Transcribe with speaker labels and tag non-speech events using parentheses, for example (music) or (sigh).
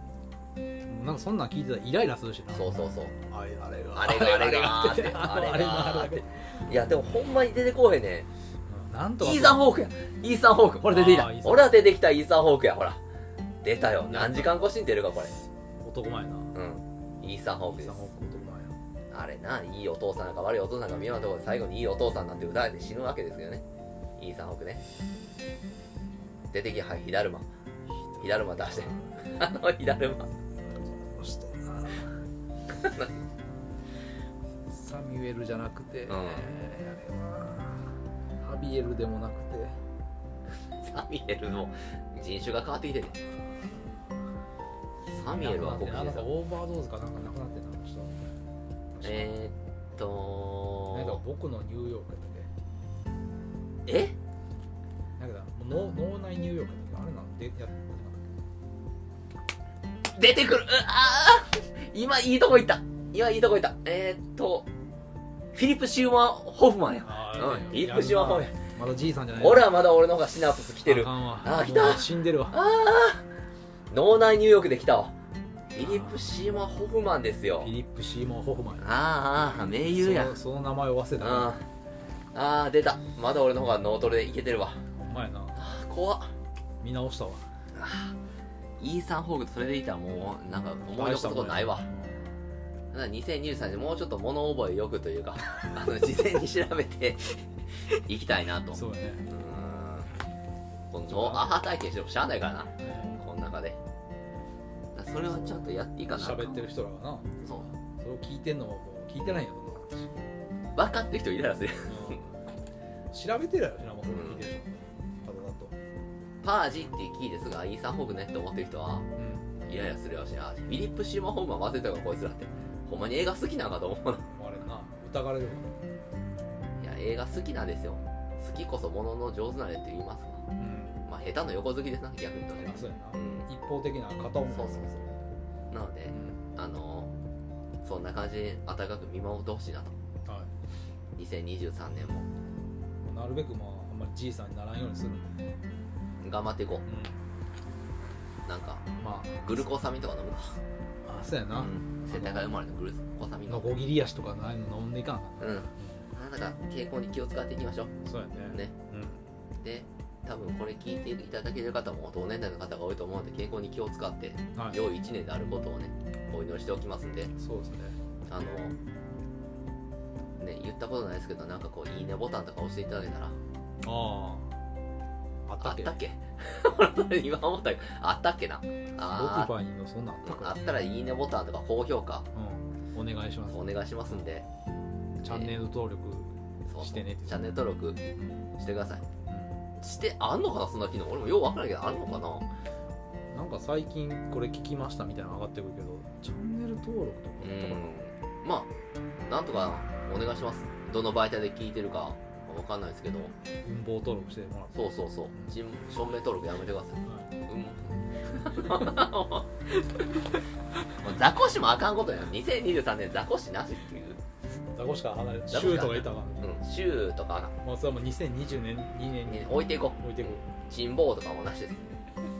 Speaker 1: うん、なんかそんなん聞いてたらイライラするしな
Speaker 2: そうそうそう
Speaker 1: あれあれが
Speaker 2: あれがあれがーって
Speaker 1: (laughs) あ
Speaker 2: あ
Speaker 1: れが
Speaker 2: れがーっ
Speaker 1: あれ
Speaker 2: ていやでもほんまに出てこへんね
Speaker 1: うんなんと
Speaker 2: ん
Speaker 1: か
Speaker 2: イーサン・ホークやイーサン・ホークほら出てきた
Speaker 1: あーイーサン
Speaker 2: 俺は出てきたイーサン・ホークやほら出たよ何時間越しに出るかこれ
Speaker 1: 男前やな
Speaker 2: うんイーサン・ホーク
Speaker 1: イー
Speaker 2: で
Speaker 1: サン
Speaker 2: す
Speaker 1: ホーク男前や
Speaker 2: あれないいお父さんなんか悪いお父さんが妙なところで最後にいいお父さんなんて歌えて死ぬわけですよねいい三億ね出てきはい火だるま火だるま出してあの火だるま
Speaker 1: どうしてなサミュエルじゃなくて、
Speaker 2: ん
Speaker 1: あれはハビエルでもなくて
Speaker 2: サミエルの人種が変わってきてるサミエルは
Speaker 1: なん
Speaker 2: 黒
Speaker 1: か
Speaker 2: 人
Speaker 1: なん
Speaker 2: です
Speaker 1: か
Speaker 2: よ
Speaker 1: オーバードーズかなんかなくなってんなあの人
Speaker 2: えー、っ
Speaker 1: なんか
Speaker 2: と
Speaker 1: 僕のニューヨークやったっ
Speaker 2: え
Speaker 1: けなんか脳脳内ニューヨークやったっけあれなのでやってなかっ
Speaker 2: 出てくるうあー今いいとこ行った今いいとこ行ったえー、っとフィリップ・シューマン・ホフマンや
Speaker 1: た
Speaker 2: うん、フィリップ・シューマン・ホフマン
Speaker 1: まだじいさんじゃない
Speaker 2: 俺はまだ俺の方がシナプス来て
Speaker 1: あ
Speaker 2: る
Speaker 1: かんわ
Speaker 2: あー来た
Speaker 1: もう死んでるわ
Speaker 2: 脳内入浴できたわフィリップ・シーマン・ホフマンですよ
Speaker 1: フィリップ・シーモン・ホフマン
Speaker 2: あーあー名優や
Speaker 1: そのその名前を忘れた
Speaker 2: あーあー出たまだ俺の方が脳トレでいけてるわ
Speaker 1: ほんまやな
Speaker 2: あー怖っ
Speaker 1: 見直したわ
Speaker 2: イーサン・ホーグとそれでいたらもうなんか思い出すことないわただ2023年もうちょっと物覚えよくというか (laughs) あの事前に調
Speaker 1: (laughs)
Speaker 2: べていきたいなと
Speaker 1: そうやね
Speaker 2: うーんこのノーアハ体験してもしゃあないからなこの中でだからそれはちゃんとやっていかなあかん
Speaker 1: 喋ってる人らがな
Speaker 2: そう
Speaker 1: それを聞いてんのももう聞いてないんやと思う (laughs)
Speaker 2: 分かってる人いたらする
Speaker 1: 調べてるやろなもうそれ聞いてる人方だと
Speaker 2: パージっていうキーですがイーサン・ホーグねって思ってる人は
Speaker 1: うん
Speaker 2: イライラするやろしなフィリップ・シーマン・ホーグは忘れたからこいつらってほんまに映画好きなんかと思うな
Speaker 1: 思われるな疑われる
Speaker 2: いや映画好きなんですよ好きこそものの上手なれって言いますが
Speaker 1: うん
Speaker 2: まあ下手の横好きですな逆に言うとね
Speaker 1: そうやな
Speaker 2: うん
Speaker 1: 一方的な片思い
Speaker 2: そうそうそうなので
Speaker 1: うん
Speaker 2: あのそんな感じで温かく見守ってほしいなと
Speaker 1: は
Speaker 2: 2023年も
Speaker 1: いなるべくまああんまりじいさんにならんようにする
Speaker 2: 頑張っていこ
Speaker 1: う
Speaker 2: うなんか
Speaker 1: んま
Speaker 2: グルコサミンとか飲むな
Speaker 1: ああそうやな
Speaker 2: うん世田谷生まれのグルコサミン
Speaker 1: ノ
Speaker 2: の
Speaker 1: コギリヤシとかないの飲んでいかんか
Speaker 2: うんなんだか傾向に気を使っていきましょ
Speaker 1: なそうやね
Speaker 2: うね
Speaker 1: う
Speaker 2: で多分これ聞いていただける方も同年代の方が多いと思うので健康に気を使って
Speaker 1: んはい
Speaker 2: 良い1年であることをねお祈りしておきますんで
Speaker 1: そうですね
Speaker 2: あのね言ったことないですけどなんかこう「いいね」ボタンとか押していただけたら
Speaker 1: あああっ
Speaker 2: あ
Speaker 1: たっ
Speaker 2: っ
Speaker 1: け
Speaker 2: たっけ俺今思ったけど (laughs) あったっけなあ
Speaker 1: Spotify にもそんなんあった
Speaker 2: ーあ
Speaker 1: か
Speaker 2: ったら「いいね」ボタンとか高評価
Speaker 1: らうんお願いします
Speaker 2: お願いしますんで
Speaker 1: チャンネル登録
Speaker 2: そう
Speaker 1: してね
Speaker 2: チャンネル登録
Speaker 1: うん
Speaker 2: してくださいしてあんのかなそんな機能俺もよう分からんけどあんのかな
Speaker 1: なんか最近これ聞きましたみたいなの上がってくるけどチャンネル登録とか
Speaker 2: う
Speaker 1: だったか
Speaker 2: んまあなんとかお願いしますどの媒体で聞いてるか分かんないですけど
Speaker 1: な文法登録してもらって
Speaker 2: そうそうそう人証明登録やめてください
Speaker 1: はい
Speaker 2: うん (laughs) もうザコシもあかんことや2023年ザコシなしっていう、
Speaker 1: ザコシから離れてシ
Speaker 2: ザコシ
Speaker 1: ュー
Speaker 2: から
Speaker 1: トがいたからね
Speaker 2: うん、シューとか
Speaker 1: まあそれはもう2020年2年に
Speaker 2: に置いていこ
Speaker 1: 置いてくる
Speaker 2: う人望とかもなしです